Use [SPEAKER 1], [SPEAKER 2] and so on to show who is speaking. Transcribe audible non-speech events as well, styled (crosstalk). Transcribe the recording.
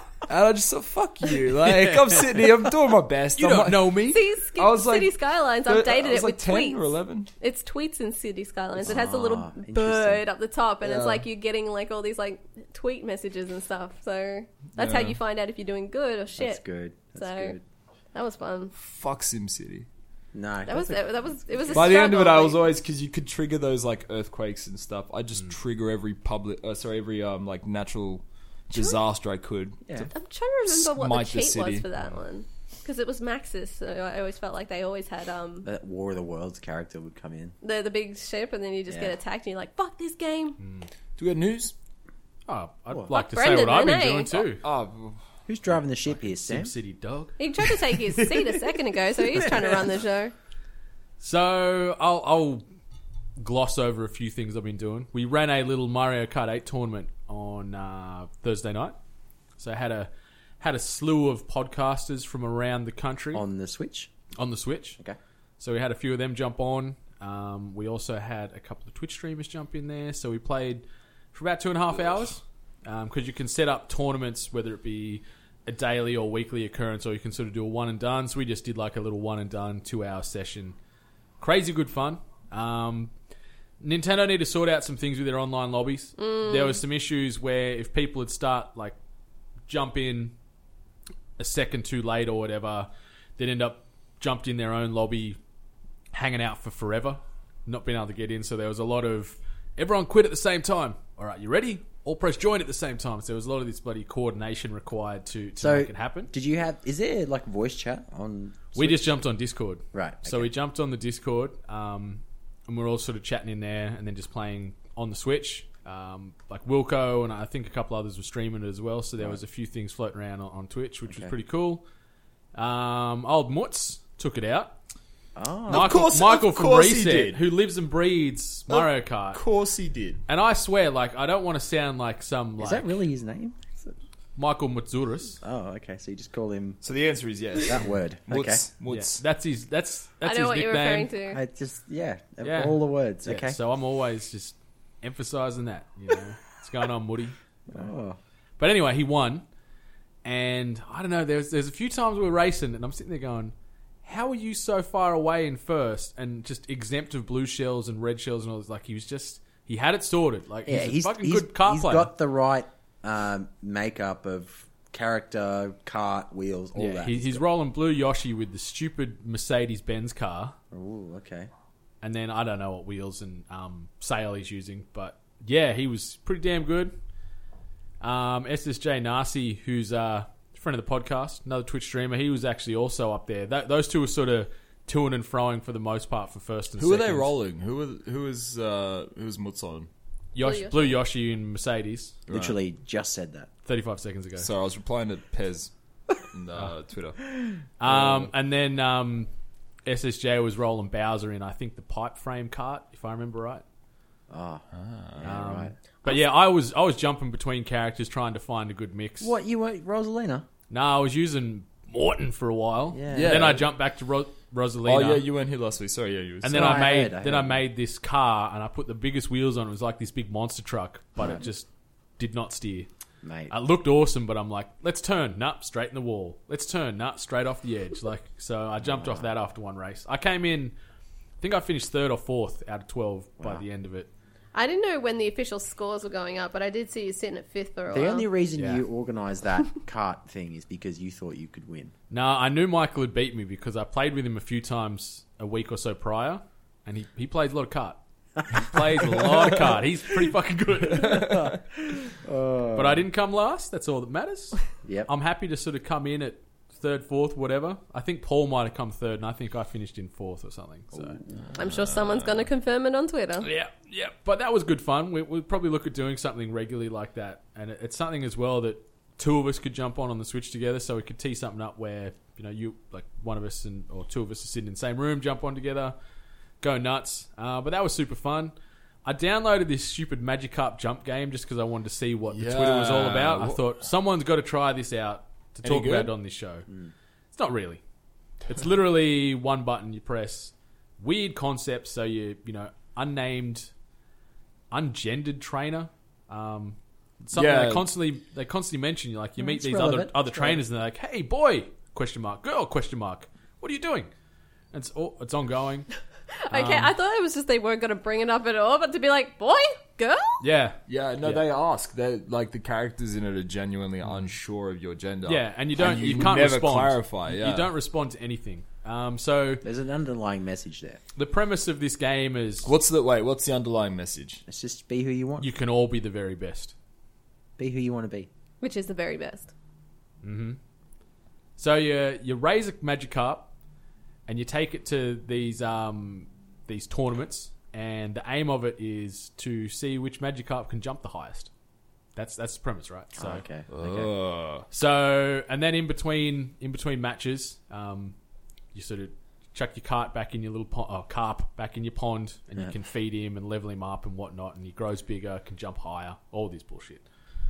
[SPEAKER 1] And I just thought, fuck you. Like, I'm sitting here, I'm doing my best.
[SPEAKER 2] You
[SPEAKER 1] I'm
[SPEAKER 2] don't
[SPEAKER 1] like-
[SPEAKER 2] know me.
[SPEAKER 3] See, Sk-
[SPEAKER 1] I was like-
[SPEAKER 3] City Skylines
[SPEAKER 1] I was
[SPEAKER 3] updated it
[SPEAKER 1] like
[SPEAKER 3] with
[SPEAKER 1] 10
[SPEAKER 3] tweets.
[SPEAKER 1] or 11.
[SPEAKER 3] It's tweets in City Skylines. It has a
[SPEAKER 4] Ah,
[SPEAKER 3] little
[SPEAKER 4] interesting.
[SPEAKER 3] bird up the top, and
[SPEAKER 1] Yeah.
[SPEAKER 3] it's like you're getting like all these like tweet messages and stuff. So that's how
[SPEAKER 1] Yeah.
[SPEAKER 3] you find out if you're doing good or shit.
[SPEAKER 4] That's good. That's
[SPEAKER 3] So-
[SPEAKER 4] good.
[SPEAKER 3] That was fun.
[SPEAKER 1] Fuck SimCity.
[SPEAKER 4] No,
[SPEAKER 3] That was
[SPEAKER 4] that's
[SPEAKER 3] that, was it was. A
[SPEAKER 1] By the end of it,
[SPEAKER 3] struggle,
[SPEAKER 1] I was
[SPEAKER 3] like-
[SPEAKER 1] always because you could trigger those like earthquakes and stuff. I just
[SPEAKER 2] Mm.
[SPEAKER 1] trigger every public, uh, sorry, every um like natural disaster I could.
[SPEAKER 4] Yeah.
[SPEAKER 3] I'm trying to remember what
[SPEAKER 1] Smite the
[SPEAKER 3] the cheat
[SPEAKER 1] city.
[SPEAKER 3] was for that one because it was Maxis. So I always felt like they always had um
[SPEAKER 4] that War of the Worlds character would come in.
[SPEAKER 3] the the big ship, and then you just
[SPEAKER 4] Yeah.
[SPEAKER 3] get attacked, and you're like, "Fuck this game."
[SPEAKER 2] Mm.
[SPEAKER 1] Do we have news?
[SPEAKER 2] Oh, I'd like to say
[SPEAKER 3] Brendan,
[SPEAKER 2] what I've been
[SPEAKER 3] then, eh?
[SPEAKER 2] doing too.
[SPEAKER 1] Oh,
[SPEAKER 4] Who's driving the ship here, Sam?
[SPEAKER 2] City dog.
[SPEAKER 3] He tried to take his seat
[SPEAKER 2] (laughs)
[SPEAKER 3] a second ago, so he's trying to run the show.
[SPEAKER 2] So I'll, I'll gloss over a few things I've been doing. We ran a little Mario Kart 8 tournament on uh, Thursday night. So I had a had a slew of podcasters from around the country on,
[SPEAKER 4] On the Switch.
[SPEAKER 2] the Switch.
[SPEAKER 4] Okay.
[SPEAKER 2] So we had a few of them jump on. Um, we also had a couple of Twitch streamers jump in there. So we played for about two and a half hours because you can set up tournaments, whether it be a daily or weekly occurrence, or you can sort of do a one and done. So we just did like a little one and done two hour session. Crazy good fun. Um, Nintendo need to sort out some things with their online lobbies. There was some issues where if people would start like jump in a second too late or whatever, they'd end up jumped in their own lobby, hanging out for forever, not being able to get in. So there was a lot of everyone quit at the same time. All right, you ready? All press join at the same time. So there was a lot of this bloody coordination required to, to
[SPEAKER 4] So
[SPEAKER 2] make it happen.
[SPEAKER 4] Did you have? Is there like voice chat on?
[SPEAKER 2] We just jumped on Discord.
[SPEAKER 4] Right,
[SPEAKER 2] So
[SPEAKER 4] okay.
[SPEAKER 2] we jumped on the Discord, um, and we are all sort of chatting in there, and then just playing on the Switch. Um, like Wilco and I think a couple others were streaming it as well. So there was a few things floating around on, on Twitch, which was pretty cool. Um, old Mutz took it out.
[SPEAKER 4] Oh.
[SPEAKER 2] Michael,
[SPEAKER 1] course-
[SPEAKER 2] Michael
[SPEAKER 1] of
[SPEAKER 2] from
[SPEAKER 1] course he
[SPEAKER 2] Reset,
[SPEAKER 1] did.
[SPEAKER 2] who lives and breathes Mario Kart,
[SPEAKER 1] of course he did.
[SPEAKER 2] and I swear, like I don't want to sound like some like
[SPEAKER 4] Is that really his name? Is it-
[SPEAKER 2] Michael Mutzuris.
[SPEAKER 4] Oh, okay. So you just call him
[SPEAKER 1] So the answer is (laughs) yes.
[SPEAKER 4] that word. Okay.
[SPEAKER 1] Woods,
[SPEAKER 2] Yeah,
[SPEAKER 1] Woods.
[SPEAKER 2] that's his. That's that's
[SPEAKER 3] I know
[SPEAKER 2] his
[SPEAKER 3] what
[SPEAKER 2] nickname.
[SPEAKER 3] you're referring to.
[SPEAKER 4] I just yeah, of
[SPEAKER 2] Yeah.
[SPEAKER 4] all the words.
[SPEAKER 2] Yeah,
[SPEAKER 4] Okay.
[SPEAKER 2] So I'm always just emphasizing that. You know, (laughs) what's going on, Woody?
[SPEAKER 4] Oh.
[SPEAKER 2] But anyway, he won, and I don't know. There's there's a few times we were racing, and I'm sitting there going, how are you so far away in first and just exempt of blue shells and red shells and all this? Like he was just he had it sorted. Like
[SPEAKER 4] Yeah,
[SPEAKER 2] he's, a
[SPEAKER 4] he's,
[SPEAKER 2] fucking
[SPEAKER 4] he's-
[SPEAKER 2] good car
[SPEAKER 4] he's
[SPEAKER 2] player.
[SPEAKER 4] got the right um, makeup of character, cart, wheels, all
[SPEAKER 2] yeah,
[SPEAKER 4] that.
[SPEAKER 2] he, he's rolling blue Yoshi with the stupid Mercedes Benz car,
[SPEAKER 4] Ooh, okay.
[SPEAKER 2] and then I don't know what wheels and um, sail he's using, but yeah, he was pretty damn good. Um, SSJ Nasi, who's uh, a friend of the podcast, another Twitch streamer, he was actually also up there. That, those two were sort of toing and froing for the most part for first and
[SPEAKER 1] Who are
[SPEAKER 2] second.
[SPEAKER 1] they rolling? Who are, who is uh, who is Mutz on?
[SPEAKER 2] Yoshi, blue Yoshi and Mercedes.
[SPEAKER 4] Literally just said that.
[SPEAKER 2] 35 seconds ago.
[SPEAKER 1] Sorry, I was replying to Pez on
[SPEAKER 2] (laughs) Ah.
[SPEAKER 1] uh, Twitter.
[SPEAKER 2] um, and then um, SSJ was rolling Bowser in, I think, the pipe frame cart, if I remember right.
[SPEAKER 4] Ah.
[SPEAKER 2] Um,
[SPEAKER 4] Yeah, right.
[SPEAKER 2] But yeah, I was I was jumping between characters trying to find a good mix.
[SPEAKER 4] What you want, Rosalina?
[SPEAKER 2] No, I was using Morton for a while.
[SPEAKER 4] Yeah.
[SPEAKER 2] And Then I jumped back to Ro- Rosalina.
[SPEAKER 1] Oh yeah, you weren't here last week. Sorry, yeah, you. Were
[SPEAKER 2] and then
[SPEAKER 4] No,
[SPEAKER 2] I,
[SPEAKER 4] I
[SPEAKER 2] made
[SPEAKER 4] heard, I
[SPEAKER 2] then
[SPEAKER 4] heard.
[SPEAKER 2] I made this car and I put the biggest wheels on. It was like this big monster truck, but it just did not steer.
[SPEAKER 4] Mate,
[SPEAKER 2] It looked awesome, but I'm like, let's turn, nah, straight in the wall. Let's turn, nah, straight off the edge. Like, so I jumped off that after one race. I came in, I think I finished third or fourth out of twelve by the end of it.
[SPEAKER 3] I didn't know when the official scores were going up, but I did see you sitting at fifth for a
[SPEAKER 4] the
[SPEAKER 3] while.
[SPEAKER 4] only reason
[SPEAKER 2] Yeah.
[SPEAKER 4] you organised that (laughs) cart thing is because you thought you could win.
[SPEAKER 2] No, I knew Michael had beat me because I played with him a few times a week or so prior, and he, he plays a lot of cart. He plays a lot of cart. He's pretty fucking good. but I didn't come last. That's all that matters.
[SPEAKER 4] Yep.
[SPEAKER 2] I'm happy to sort of come in at third, fourth, whatever. I think Paul might have come third, and I think I finished in fourth or something. So
[SPEAKER 3] I'm sure someone's going to confirm it on Twitter.
[SPEAKER 2] yeah, yeah. But that was good fun. We, we'll probably look at doing something regularly like that, and it, it's something as well that two of us could jump on on the Switch together, so we could tee something up where you know you like one of us and or two of us are sitting in the same room, jump on together, go nuts. Uh, but that was super fun. I downloaded this stupid Magikarp jump game just because I wanted to see what the Twitter was all
[SPEAKER 1] Yeah.
[SPEAKER 2] about. I
[SPEAKER 1] Wha-
[SPEAKER 2] thought someone's got to try this out to
[SPEAKER 1] Any
[SPEAKER 2] talk about
[SPEAKER 1] good? Hmm.
[SPEAKER 2] it on this show. It's not really. It's literally one button you press. Weird concept. So you you know unnamed, ungendered trainer. Um, something
[SPEAKER 1] Yeah.
[SPEAKER 2] they constantly they constantly mention. Like you meet
[SPEAKER 4] it's
[SPEAKER 2] these
[SPEAKER 4] relevant.
[SPEAKER 2] other other
[SPEAKER 4] It's
[SPEAKER 2] trainers and they're like, "Hey, boy!" Question mark. Girl? Question mark. What are you doing? And it's oh,
[SPEAKER 1] (laughs)
[SPEAKER 2] it's ongoing.
[SPEAKER 3] Okay, I thought it was just they weren't going to bring it up at all, but to be like, boy, girl?
[SPEAKER 2] Yeah.
[SPEAKER 1] Yeah, no,
[SPEAKER 2] Yeah. Mm.
[SPEAKER 1] they ask. They like the characters in it are genuinely unsure of your gender.
[SPEAKER 2] Yeah, and you don't you, can't
[SPEAKER 1] never
[SPEAKER 2] respond.
[SPEAKER 1] clarify. Yeah,
[SPEAKER 2] You don't respond to anything. Um, so
[SPEAKER 4] There's an underlying message there.
[SPEAKER 2] the premise of this game is
[SPEAKER 1] What's the wait? What's the underlying message?
[SPEAKER 4] It's just be who you want.
[SPEAKER 2] you can all be the very best.
[SPEAKER 4] be who you want to be.
[SPEAKER 3] Which is the very best.
[SPEAKER 2] So you you raise a Magikarp and you take it to these um, these tournaments, and the aim of it is to see which Magikarp can jump the highest. That's that's the premise, right? So,
[SPEAKER 4] Oh,
[SPEAKER 2] uh,
[SPEAKER 4] okay.
[SPEAKER 1] Ugh.
[SPEAKER 2] So and then in between in between matches, um, you sort of chuck your cart back in your little pond, oh, carp back in your pond, and you can feed him and level him up and whatnot, and he grows bigger, can jump higher, all this bullshit.